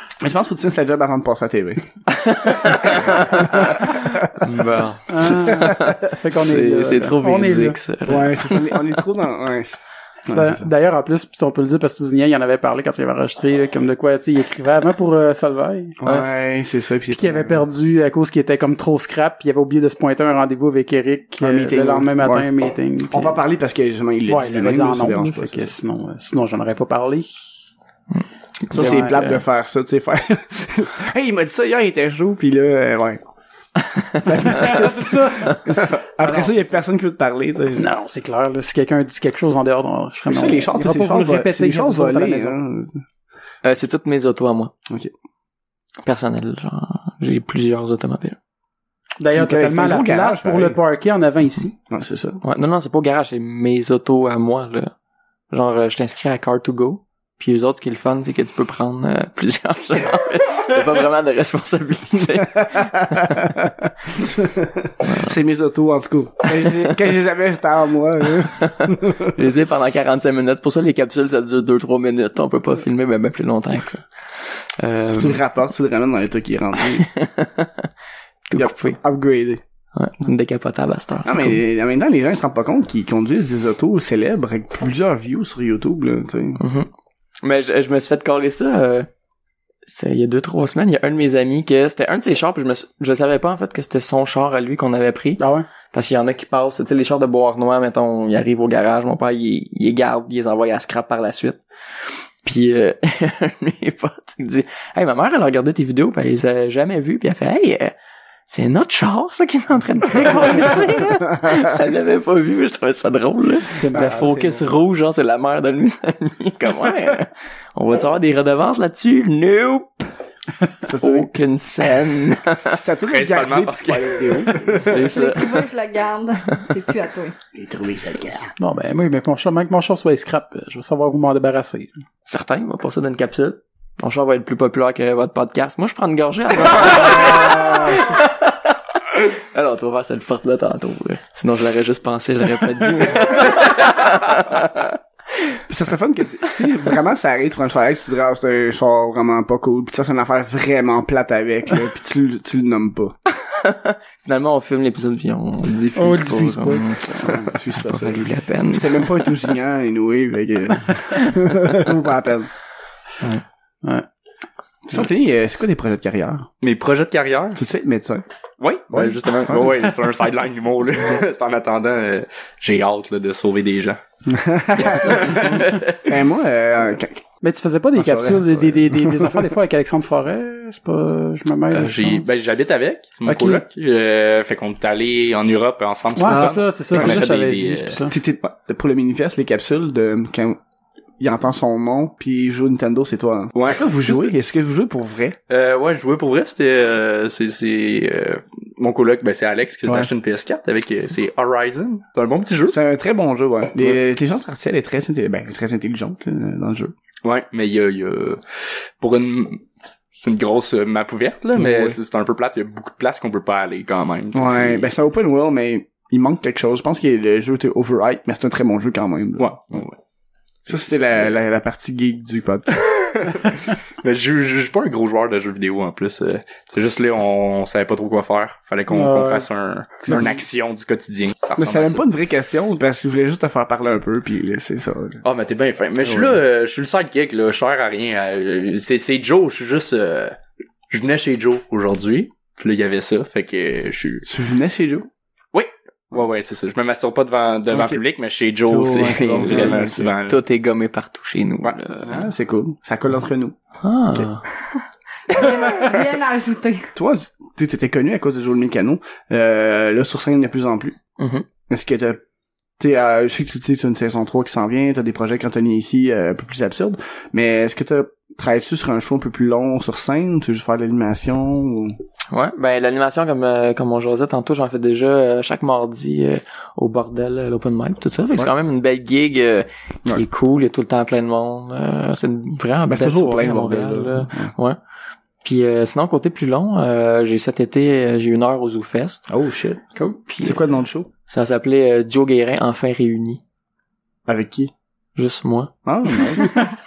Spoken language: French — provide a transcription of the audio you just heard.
Mais je pense qu'il faut que tu fasses la job avant de passer à la TV. Bon. Ah. fait qu'on est là, C'est c'est là. trop On est là. véridique, ça. Ouais, c'est ça. On est- On est trop dans, ouais. c'est- ouais, D'a- c'est ça. D'ailleurs, en plus, puis on peut le dire, parce que Tousignan, il en avait parlé quand il avait enregistré, là, comme de quoi, tu sais, il écrivait avant pour euh, Salvaille, Ouais, c'est ça. Puis puis qu'il avait perdu à cause qu'il était comme trop scrap, puis il avait oublié de se pointer à un rendez-vous avec Eric Un euh, meeting, le lendemain ouais. matin, Ouais. un meeting. puis- On va en parler parce que justement, il l'a Ouais, dit il avait dit lui-même, en là, ça nombre, dérange là, pas, fait ça, que ça. sinon, euh, sinon j'en aurais pas parlé. Ça, c'est Ouais, plate euh. de faire ça, tu sais, faire. hey, il m'a dit ça hier, il était chaud, puis là, euh, ouais. c'est ça! Après Ah non, ça, il y a personne qui veut te parler, tu sais. Non, c'est clair, là, si quelqu'un dit quelque chose en dehors, non, je serais Mais ça, non, les Ah, il chars, va toi, c'est pas les vous chars, le vo- répéter, c'est les quand chars vous êtes à la volés, maison. hein. Euh, c'est toutes mes autos à moi. Ok. Personnel, genre. J'ai plusieurs automobiles. D'ailleurs, Ok, t'as c'est tellement un la gros garage, place pour pareil. le parquet en avant ici. Ouais, c'est ça. Ouais, non, non, c'est pas au garage, c'est mes autos à moi, là. Genre, euh, je t'inscris à Car2Go. Puis les autres, ce qui est le fun, c'est que tu peux prendre euh, plusieurs genres. T'as pas vraiment de responsabilité. c'est mes autos, en tout cas. Quand je les ai- quand je les avais, c'était en moi, là. je les ai pendant 45 minutes. Pour ça, les capsules, ça dure 2-3 minutes. On peut pas filmer même plus longtemps que ça. Euh, Tu le rapportes, tu le ramènes dans l'état qui est rendu. tout yep. coupé. Upgradé. Ouais, une décapotable à cette heure. Non, c'est mais en même temps, les gens, ils se rendent pas compte qu'ils conduisent des autos célèbres avec plusieurs views sur YouTube, là, tu sais. Mhm. Mais je, je me suis fait coller ça. euh, c'est- il y a deux trois semaines, il y a un de mes amis que c'était un de ses chars, puis je me suis- je savais pas en fait que c'était son char à lui qu'on avait pris, Ah ouais? parce qu'il y en a qui passent, tu sais les chars de bois noir, mettons, ils arrivent au garage, mon père il, il les garde, il les envoie à scrap par la suite. Puis euh, un de mes potes il dit "Hey ma mère elle a regardé tes vidéos, puis elle les a jamais vues, puis elle fait "Hey, euh, c'est notre char ça qui est en train de décoller, là. Elle l'avait pas vu, mais je trouvais ça drôle. là. C'est Le focus rouge, genre, c'est la mère de mes amis. Comme, ouais, euh, on va-tu avoir des redevances là-dessus? Nope! Ça, c'est- Aucune scène. Ah, c'est à toi de Principalement garder parce pour faire la vidéo. C'est Je ça. l'ai trouvé, je la garde. C'est plus à toi. Bon, ben, moi, mais mon chat, même que mon chat soit scrap, euh, je vais savoir où m'en débarrasser. Certain, on va passer dans une capsule. Mon char va être plus populaire que votre podcast. Moi, je prends une gorgée avant. Alors, toi, faire cette forte-là tantôt. là. Sinon, je l'aurais juste pensé, je l'aurais pas dit. mais- Pis ça serait fun que tu- si vraiment ça arrive, tu prends un char avec, tu dirais, ah, c'est un char vraiment pas cool, pis ça, c'est une affaire vraiment plate avec, là, pis tu, le- tu le nommes pas. Finalement, on filme l'épisode puis on le diffuse. On le diffuse pas. comme- Tu sais, c'est Ça a pas pas ça. valu la peine. C'était même pas un tousignant, anyway, fait que... Vaut pas la peine. Ouais. Tu sais, Tony, euh, c'est quoi des projets de carrière? Mes projets de carrière? Tu sais, médecin. Oui, Oui. ben, justement. Ah. oui, c'est un sideline humour, là. c'est en attendant, euh, j'ai hâte, là, de sauver des gens. Ben, moi, euh, quand- Mais tu faisais pas des Ah, c'est capsules, vrai, des, des, des, des affaires des fois avec Alexandre Forêt, c'est pas, je me mêle. Euh, je j'ai, pense. ben, j'habite avec, mon Ok. coloc. Euh, fait qu'on est allé en Europe ensemble. Ouais, sur c'est ça, c'est ça, on c'est a ça, fait que j'avais des- vu, des, c'est pour ça. t'es- t'es- pour le manifeste, les capsules de quand il entend son nom, pis il joue Nintendo, c'est toi. hein. Ouais. Pourquoi vous jouez? Est-ce que vous jouez pour vrai? Euh, ouais, jouer pour vrai, c'était, euh, c'est, c'est, euh, mon coloc, ben, c'est Alex qui a Ouais. acheté une PS4 avec, euh, c'est Horizon. C'est un bon petit jeu. C'est un très bon jeu, ouais. Les- L'intelligence artificielle est très, inté- ben, très intelligente là, dans le jeu. Ouais, mais il y a, il y a- pour une, c'est une grosse euh, map ouverte, là, mais Ouais. c'est c'est un peu plate. Il y a beaucoup de places qu'on peut pas aller quand même. Tu sais, Ouais, c'est- ben c'est un open world, mais il manque quelque chose. Je pense que le jeu était overhype, mais c'est un très bon jeu quand même. là. ouais, ouais, ouais. Ça, c'était la, la, la partie geek du podcast. Mais je, je, je suis pas un gros joueur de jeux vidéo en plus. euh, C'est juste là, on, on savait pas trop quoi faire. Fallait qu'on Ouais. qu'on fasse un, Ouais. une action du quotidien. Ça mais ressemble à c'est même ça. pas une vraie question, parce que je voulais juste te faire parler un peu, puis là, c'est ça. là. Ah, mais t'es bien fin. Mais je suis Ouais. là, euh, je suis le side geek, là, cher à rien. euh, C'est, c'est Joe, je suis juste... euh, je venais chez Joe aujourd'hui, puis là, il y avait ça, fait que euh, je suis... Tu venais chez Joe? Ouais, ouais, c'est ça. Je me masturbe pas devant, devant Ok. public, mais chez Joe, Oh, ouais, c'est c'est bon. vraiment Ouais, souvent... là. Tout est gommé partout chez nous. Ouais. là. hein. Ah, c'est cool. Ça colle entre nous. Ah. Rien, rien à ajouter. Toi, tu t'étais connu à cause des jeux de mécano. Euh, là, sur scène, de plus en plus. Mhm. Est-ce que t'as... t'es, euh, je sais que tu dis que t'as une saison 3 qui s'en vient, t'as des projets quand ici euh, un peu plus absurdes, mais est-ce que t'as travailles-tu sur un show un peu plus long sur scène? Tu veux juste faire de l'animation? Ou... Ouais, ben l'animation comme euh, comme on jasait tantôt, j'en fais déjà euh, chaque mardi euh, au bordel euh, l'open mic tout ça. Fait que c'est Ouais. quand même une belle gig euh, qui Ouais. est cool, il y a tout le temps plein de monde. Euh, c'est une vraiment Ben, belle c'est toujours soirée plein à de bordel. Montréal, là. là. Ouais. Puis euh, sinon côté plus long, euh, j'ai cet été euh, j'ai une heure au Zoo Fest. Oh shit. Cool. Puis euh, C'est quoi le nom du show? ça s'appelait euh, Joe Guérin enfin réuni, Avec qui? juste moi. Ah, nice.